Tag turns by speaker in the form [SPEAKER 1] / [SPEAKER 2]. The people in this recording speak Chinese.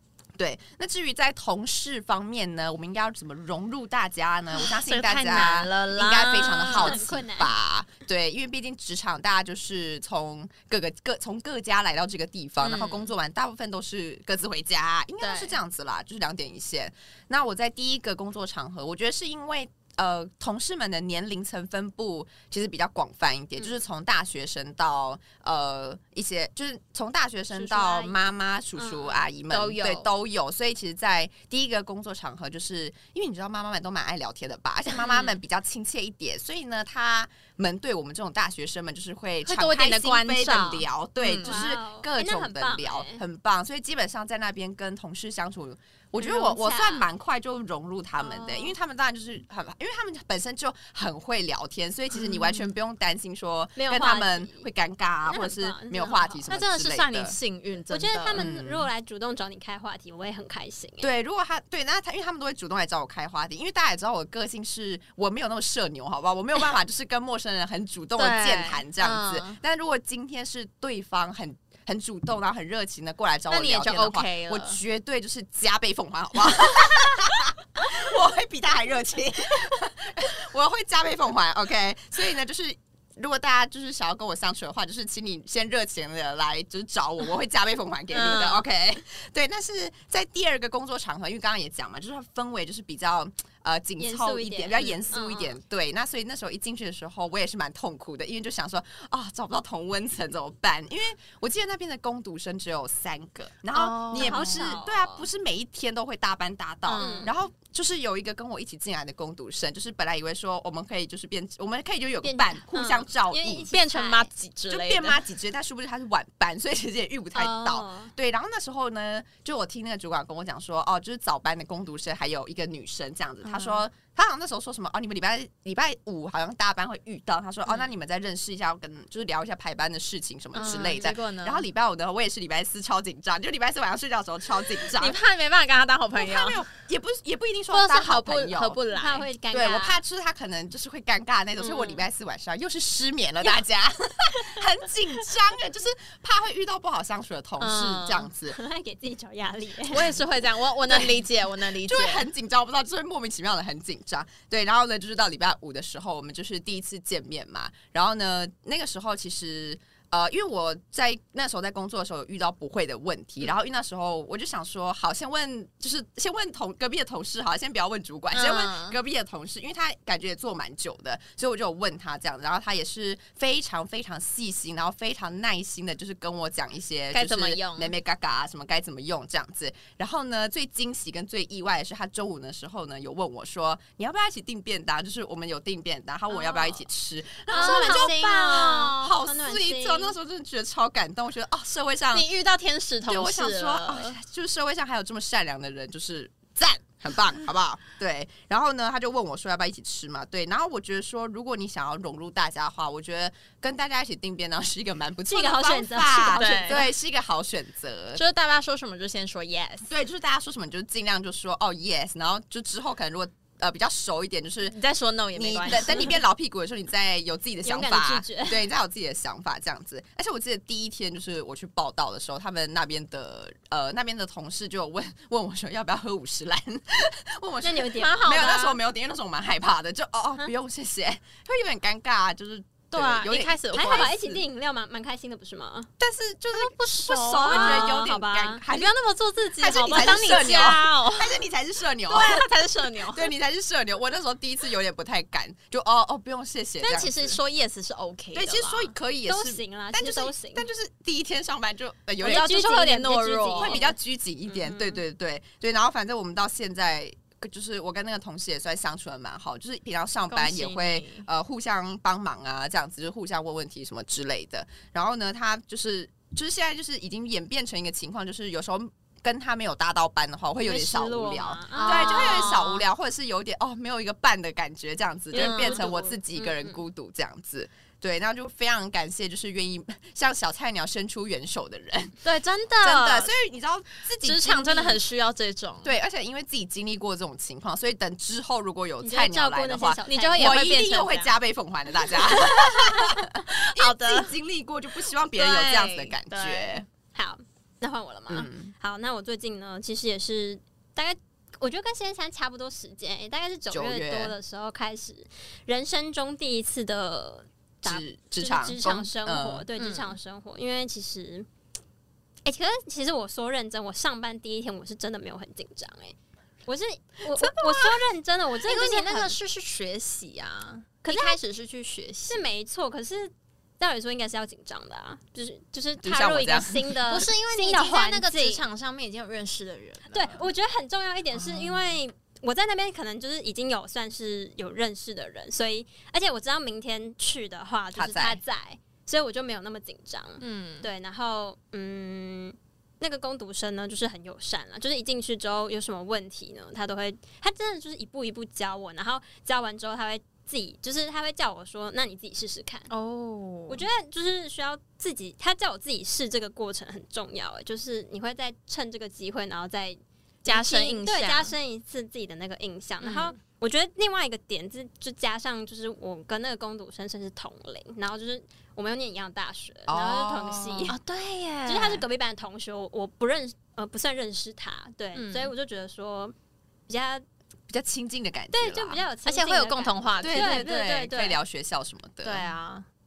[SPEAKER 1] 对，那至于在同事方面呢，我们应该要怎么融入大家呢？我相
[SPEAKER 2] 这
[SPEAKER 1] 信
[SPEAKER 2] 个
[SPEAKER 1] 大
[SPEAKER 2] 太
[SPEAKER 1] 家
[SPEAKER 2] 难了啦，
[SPEAKER 1] 应该非常的好
[SPEAKER 3] 很
[SPEAKER 1] 奇
[SPEAKER 3] 困难
[SPEAKER 1] 吧？对，因为毕竟职场大家就是从各个各从各家来到这个地方，
[SPEAKER 2] 嗯
[SPEAKER 1] 然后工作完，大部分都是各自回家，应该都是
[SPEAKER 2] 对
[SPEAKER 1] 这样子啦，就是两点一线。那我在第一个工作场合，我觉得是因为。呃，同事们的年龄层分布其实比较广泛一点，
[SPEAKER 3] 嗯
[SPEAKER 1] 就是从大学生到呃一些，就是从大学生
[SPEAKER 3] 叔叔
[SPEAKER 1] 到
[SPEAKER 3] 阿姨
[SPEAKER 1] 妈妈、叔叔、
[SPEAKER 3] 嗯
[SPEAKER 1] 阿姨们
[SPEAKER 2] 都有
[SPEAKER 1] 对都有。所以其实，在第一个工作场合，就是因为你知道妈妈们都蛮爱聊天的吧，而且妈妈
[SPEAKER 3] 嗯
[SPEAKER 1] 们比较亲切一点，所以呢，她们对我们这种大学生们就是会
[SPEAKER 2] 会多一点的
[SPEAKER 1] 敞开心扉地
[SPEAKER 2] 关照
[SPEAKER 1] 聊，对，
[SPEAKER 2] 嗯
[SPEAKER 1] 就是
[SPEAKER 3] 哇哦
[SPEAKER 1] 各
[SPEAKER 3] 诶那
[SPEAKER 1] 种
[SPEAKER 3] 很
[SPEAKER 1] 的
[SPEAKER 3] 棒
[SPEAKER 1] 聊，
[SPEAKER 3] 诶
[SPEAKER 1] 很棒。所以基本上在那边跟同事相处，我觉得
[SPEAKER 3] 很
[SPEAKER 1] 我
[SPEAKER 3] 融
[SPEAKER 1] 我
[SPEAKER 3] 洽
[SPEAKER 1] 算蛮快就融入他们的，
[SPEAKER 3] 哦
[SPEAKER 1] 因为他们当然就是很，因为他们本身就很会聊天，所以其实你完全不用担心说
[SPEAKER 3] 嗯没有
[SPEAKER 1] 跟
[SPEAKER 3] 话
[SPEAKER 1] 他们
[SPEAKER 3] 题
[SPEAKER 1] 会尴尬啊，或
[SPEAKER 3] 那
[SPEAKER 1] 者
[SPEAKER 3] 很
[SPEAKER 1] 是
[SPEAKER 3] 棒
[SPEAKER 1] 没有
[SPEAKER 3] 真的
[SPEAKER 1] 话
[SPEAKER 3] 很
[SPEAKER 1] 题
[SPEAKER 3] 好
[SPEAKER 1] 什么
[SPEAKER 2] 那
[SPEAKER 1] 之
[SPEAKER 2] 真的是
[SPEAKER 1] 类的。
[SPEAKER 2] 算你幸运，
[SPEAKER 3] 我
[SPEAKER 2] 真的
[SPEAKER 3] 觉得他
[SPEAKER 1] 嗯
[SPEAKER 3] 们如果来主动找你开话题，我也很开心欸。
[SPEAKER 1] 对，如果他对，那他因为他们都会主动来找我开话题，因为大家也知道我的个性是我没有那么社牛，好不好？我没有办法就是跟陌生人很主动的
[SPEAKER 2] 对
[SPEAKER 1] 健谈这样子。
[SPEAKER 2] 嗯
[SPEAKER 1] 但如果今天是对方很很主动，然后很热情的过来找我
[SPEAKER 2] 那你也
[SPEAKER 1] 聊
[SPEAKER 2] 就
[SPEAKER 1] 天的话，
[SPEAKER 2] OK 了
[SPEAKER 1] 我绝对就是加倍奉还，好不 好？我会比他还热情， 我会加倍奉还。OK，所以呢，就是。如果大家就是想要跟我相处的话，就是请你先热情的来，就是找我，我会加倍奉还给你的。
[SPEAKER 2] 嗯
[SPEAKER 1] OK，对，但是在第二个工作场合，因为刚刚也讲嘛，就是它氛围就是比较呃紧
[SPEAKER 3] 严
[SPEAKER 1] 凑
[SPEAKER 3] 肃一
[SPEAKER 1] 一点，
[SPEAKER 3] 点
[SPEAKER 1] 比较
[SPEAKER 3] 嗯
[SPEAKER 1] 严肃一点。对，那所以那时候一进去的时候，我也是蛮痛苦的，因为就想说啊，找不到同温层怎么办？因为我记得那边的攻读生只有三个，然
[SPEAKER 2] 哦
[SPEAKER 1] 后你也不
[SPEAKER 3] 好
[SPEAKER 1] 是、
[SPEAKER 3] 少
[SPEAKER 1] 对啊，
[SPEAKER 3] 哦
[SPEAKER 1] 不是每一天都会搭班搭到，
[SPEAKER 2] 嗯
[SPEAKER 1] 然后。就是有一个跟我一起进来的攻读生，就是本来以为说我们可以就是变，我们可以就有个
[SPEAKER 3] 变
[SPEAKER 1] 伴，互
[SPEAKER 3] 嗯
[SPEAKER 1] 相照
[SPEAKER 3] 因为
[SPEAKER 1] 应，
[SPEAKER 3] 一起
[SPEAKER 2] 变成
[SPEAKER 3] 菜
[SPEAKER 2] 妈几之
[SPEAKER 1] 就
[SPEAKER 2] 类的，
[SPEAKER 1] 变妈几只，但殊不知他是晚班，所以其实也遇不太到。
[SPEAKER 3] 哦
[SPEAKER 1] 对，然后那时候呢，就我听那个主管跟我讲说，哦，就是早班的工读生还有一个女生这样子，
[SPEAKER 2] 嗯
[SPEAKER 1] 他说。他好像那时候说什么哦，你们礼拜礼拜五好像大班会遇到，他说
[SPEAKER 2] 嗯
[SPEAKER 1] 哦，那你们再认识一下，要跟就是聊一下排班的事情什么之类的。
[SPEAKER 2] 结果嗯呢？
[SPEAKER 1] 然后礼拜五呢，我也是礼拜四超紧张，就礼拜四晚上睡觉的时候超紧张
[SPEAKER 2] 你，怕没办法跟他当好朋友
[SPEAKER 1] 他，没有也不是也不一定说
[SPEAKER 2] 或者
[SPEAKER 1] 当
[SPEAKER 2] 是
[SPEAKER 1] 好
[SPEAKER 2] 合不
[SPEAKER 1] 朋友，
[SPEAKER 2] 合不
[SPEAKER 3] 怕
[SPEAKER 2] 来？啊嗯
[SPEAKER 3] 会尴尬，
[SPEAKER 1] 对我怕就是他可能就是会尴尬的那种，所以我礼拜四晚上又是失眠了，大家 很紧张的，就是怕会遇到不好相处的同事
[SPEAKER 2] 嗯
[SPEAKER 1] 这样子。
[SPEAKER 3] 很爱给自己找压力欸。
[SPEAKER 2] 我也是会这样，我我能理解，我能理解
[SPEAKER 1] 就。会很紧张，我不知道，就会莫名其妙的很紧张。对，然后呢，就是到礼拜五的时候，我们就是第一次见面嘛。然后呢，那个时候其实呃，因为我在那时候在工作的时候有遇到不会的问
[SPEAKER 2] 嗯
[SPEAKER 1] 题，然后因为那时候我就想说，好，先问，就是先问同隔壁的同事，好，先不要问主管，先问
[SPEAKER 2] 嗯
[SPEAKER 1] 隔壁的同事，因为他感觉也做蛮久的，所以我就有问他这样子，然后他也是非常非常细心，然后非常耐心的，就是跟我讲一些
[SPEAKER 2] 该怎么用
[SPEAKER 1] 美美嘎嘎啊什么该怎么用这样子。然后呢，最惊喜跟最意外的是，他中午的时候呢，有问我说：“你要不要一起订便当？”就是我们有订便当，他问我要不要一起吃，然后
[SPEAKER 3] 啊
[SPEAKER 1] 说们就
[SPEAKER 3] 好棒哦
[SPEAKER 1] 好
[SPEAKER 3] 好暖
[SPEAKER 1] sweet 哦！
[SPEAKER 3] 心
[SPEAKER 1] 那时候真的觉得超感动，我觉得哦，社会上
[SPEAKER 2] 你遇到天使同
[SPEAKER 1] 对
[SPEAKER 2] 事
[SPEAKER 1] 我想说哦
[SPEAKER 2] 了，
[SPEAKER 1] 就是社会上还有这么善良的人，就是赞。很棒，好不好？对，然后呢，他就问我说要不要一起吃嘛？对，然后我觉得说，如果你想要融入大家的话，我觉得跟大家一起订便当是一个蛮不错的
[SPEAKER 3] 是一个好
[SPEAKER 1] 方
[SPEAKER 3] 选择
[SPEAKER 1] 法
[SPEAKER 3] 是一个
[SPEAKER 2] 选
[SPEAKER 3] 好
[SPEAKER 2] 择
[SPEAKER 1] 对，是一个好选择。
[SPEAKER 2] 就是大家说什么就先说 yes，
[SPEAKER 1] 对，就是大家说什么，你就尽量就说哦 yes，然后就之后可能如果呃比较熟一点，就是
[SPEAKER 2] 你再说 no 也没
[SPEAKER 1] 你
[SPEAKER 2] 关系
[SPEAKER 1] 等。等你变老屁股的时候，你再有自己的想
[SPEAKER 3] 勇敢
[SPEAKER 1] 法
[SPEAKER 3] 地拒绝，
[SPEAKER 1] 对，你再有自己的想法这样子。而且我记得第一天就是我去报道的时候，他们那边的呃那边的同事就有问 问我说要不要喝五十兰， 问我说
[SPEAKER 3] 那你有点
[SPEAKER 2] 蛮好
[SPEAKER 1] 没
[SPEAKER 2] 的
[SPEAKER 1] 有，
[SPEAKER 2] 啊
[SPEAKER 1] 那时候没有点，因为那时候我蛮害怕的，就哦哦不用谢谢，会有点尴尬，就是
[SPEAKER 2] 对啊，
[SPEAKER 1] 有
[SPEAKER 2] 一
[SPEAKER 1] 点
[SPEAKER 2] 开始
[SPEAKER 3] 还好吧，一起
[SPEAKER 1] 是
[SPEAKER 3] 订饮料蛮蛮开心的，不是吗？
[SPEAKER 1] 但是就是
[SPEAKER 2] 不
[SPEAKER 1] 不
[SPEAKER 2] 熟
[SPEAKER 1] 熟
[SPEAKER 2] 啊
[SPEAKER 1] 会觉得有
[SPEAKER 3] 好
[SPEAKER 1] 点
[SPEAKER 3] 吧
[SPEAKER 1] 尴尬，还
[SPEAKER 2] 你
[SPEAKER 1] 是
[SPEAKER 2] 不要那么做自己，
[SPEAKER 1] 还是
[SPEAKER 2] 好吧？
[SPEAKER 1] 你才
[SPEAKER 2] 当
[SPEAKER 1] 是
[SPEAKER 2] 你
[SPEAKER 1] 社牛
[SPEAKER 2] 家哦，
[SPEAKER 1] 还是你才是社牛
[SPEAKER 2] 对。啊，他才是社牛。
[SPEAKER 1] 对你才是社牛，我那时候第一次有点不太敢，就哦哦不用谢谢这
[SPEAKER 2] 但
[SPEAKER 1] 样子。
[SPEAKER 2] 其实说 yes 是 OK 的啦，
[SPEAKER 1] 对，其实说可以也
[SPEAKER 3] 都
[SPEAKER 1] 是
[SPEAKER 3] 行啦，
[SPEAKER 1] 但
[SPEAKER 3] 啊其
[SPEAKER 1] 就
[SPEAKER 3] 实
[SPEAKER 1] 是
[SPEAKER 3] 都行。
[SPEAKER 1] 但就是第一天上班就、呃、有
[SPEAKER 2] 我
[SPEAKER 1] 点
[SPEAKER 2] 知道就是会有点懦弱
[SPEAKER 1] 会比较拘谨一点，
[SPEAKER 3] 嗯
[SPEAKER 1] 对对对对。然后反正我们到现在，就是我跟那个同事也算相处的蛮好，就是平常上班也会
[SPEAKER 2] 恭喜你
[SPEAKER 1] 呃互相帮忙啊，这样子就是互相问问题什么之类的。然后呢，他就是就是现在就是已经演变成一个情况，就是有时候跟他没有搭到班的话，我会有点小无聊。哦对，
[SPEAKER 2] 啊
[SPEAKER 1] 就会有点小无
[SPEAKER 3] 聊。
[SPEAKER 1] 聊，或者是有点哦，没有一个伴的感觉，这样子就
[SPEAKER 2] 有
[SPEAKER 1] 会
[SPEAKER 2] 点
[SPEAKER 1] 变
[SPEAKER 2] 孤
[SPEAKER 1] 成我
[SPEAKER 3] 独
[SPEAKER 1] 自己一个人
[SPEAKER 3] 嗯嗯嗯
[SPEAKER 1] 孤独这样子。对，那就非常感谢，就是愿意 向小菜鸟伸出援手的人，
[SPEAKER 2] 对，真的
[SPEAKER 1] 真的。所以你知道自己
[SPEAKER 2] 职
[SPEAKER 1] 经
[SPEAKER 2] 场真的
[SPEAKER 1] 历
[SPEAKER 2] 很需要这种，
[SPEAKER 1] 对，而且因为自己经历过这种情况，所以等之后如果有
[SPEAKER 3] 你就
[SPEAKER 1] 菜
[SPEAKER 3] 会
[SPEAKER 1] 鸟
[SPEAKER 3] 照顾
[SPEAKER 1] 来
[SPEAKER 3] 那
[SPEAKER 1] 的
[SPEAKER 3] 些
[SPEAKER 1] 话，
[SPEAKER 3] 小
[SPEAKER 2] 你
[SPEAKER 3] 菜
[SPEAKER 2] 就会
[SPEAKER 3] 鸟
[SPEAKER 2] 也
[SPEAKER 1] 我
[SPEAKER 2] 会
[SPEAKER 1] 一
[SPEAKER 2] 变
[SPEAKER 1] 定
[SPEAKER 2] 成
[SPEAKER 1] 又会
[SPEAKER 2] 这样
[SPEAKER 1] 加倍奉还的，大家。
[SPEAKER 2] 好
[SPEAKER 1] 自
[SPEAKER 2] 的，
[SPEAKER 1] 己经历过就不希望别人有这样子的感
[SPEAKER 2] 对
[SPEAKER 1] 觉。
[SPEAKER 3] 好，那换我了吗？
[SPEAKER 1] 嗯，
[SPEAKER 3] 好，那我最近呢，其实也是大概。我觉得跟先生差不多时间，也大概是九
[SPEAKER 1] 九
[SPEAKER 3] 月
[SPEAKER 1] 月
[SPEAKER 3] 多的时候开始，人生中第一次的打
[SPEAKER 1] 职
[SPEAKER 3] 啊
[SPEAKER 1] 职
[SPEAKER 3] 就是
[SPEAKER 1] 场
[SPEAKER 3] 职场
[SPEAKER 1] 工
[SPEAKER 3] 生
[SPEAKER 1] 呃
[SPEAKER 3] 活，对职
[SPEAKER 2] 嗯
[SPEAKER 3] 场生活，因为其实，哎、可是其实我说认真，我上班第一天我是真的没有很紧张，哎，我是我我我说认真的，我真
[SPEAKER 2] 因
[SPEAKER 3] 的
[SPEAKER 2] 为
[SPEAKER 3] 就是
[SPEAKER 2] 你那
[SPEAKER 3] 很
[SPEAKER 2] 个是去学习啊，
[SPEAKER 3] 可
[SPEAKER 2] 一
[SPEAKER 3] 是
[SPEAKER 2] 开始是去学习
[SPEAKER 3] 是，没错，可是照理说应该是要紧张的啊，就是就是
[SPEAKER 1] 就像
[SPEAKER 3] 踏入
[SPEAKER 1] 我这
[SPEAKER 3] 一个
[SPEAKER 1] 样
[SPEAKER 3] 新的，
[SPEAKER 2] 不是因为你已
[SPEAKER 3] 新的
[SPEAKER 2] 经在
[SPEAKER 3] 环
[SPEAKER 2] 那个职
[SPEAKER 3] 境
[SPEAKER 2] 场上面已经有认识的人了，
[SPEAKER 3] 对，我觉得很重要一点是
[SPEAKER 2] 哦
[SPEAKER 3] 因为我在那边可能就是已经有算是有认识的人，所以而且我知道明天去的话就
[SPEAKER 1] 他
[SPEAKER 3] 是
[SPEAKER 1] 在
[SPEAKER 3] 他在，所以我就没有那么紧张。
[SPEAKER 2] 嗯，
[SPEAKER 3] 对，然后嗯。那个攻读生呢，就是很友善了，就是一进去之后有什么问题呢，他都会，他真的就是一步一步教我，然后教完之后他会自己，就是他会叫我说，那你自己试试看。
[SPEAKER 2] 哦，
[SPEAKER 3] 我觉得就是需要自己，他叫我自己试这个过程很重要，哎，就是你会再趁这个机会，然后再
[SPEAKER 2] 加深印象
[SPEAKER 3] 对，加深一次自己的那个印象。
[SPEAKER 2] 嗯
[SPEAKER 3] 然后我觉得另外一个点是，就加上就是我跟那个攻读生甚至同龄，然后就是我们又念一样大学，然后是同系，
[SPEAKER 2] 啊，对耶，
[SPEAKER 3] 就是他是隔壁班的同学，我我不认识，呃，不算认识他，对，
[SPEAKER 2] 嗯
[SPEAKER 3] 所以我就觉得说比较
[SPEAKER 1] 比较亲近的感觉，
[SPEAKER 3] 对，就比。较有亲
[SPEAKER 2] 而
[SPEAKER 3] 近的
[SPEAKER 2] 且
[SPEAKER 3] 感觉，
[SPEAKER 2] 会有共同话题，
[SPEAKER 1] 对
[SPEAKER 3] 对
[SPEAKER 1] 对
[SPEAKER 3] 对对
[SPEAKER 1] 可以聊学校什么的。
[SPEAKER 2] 对啊，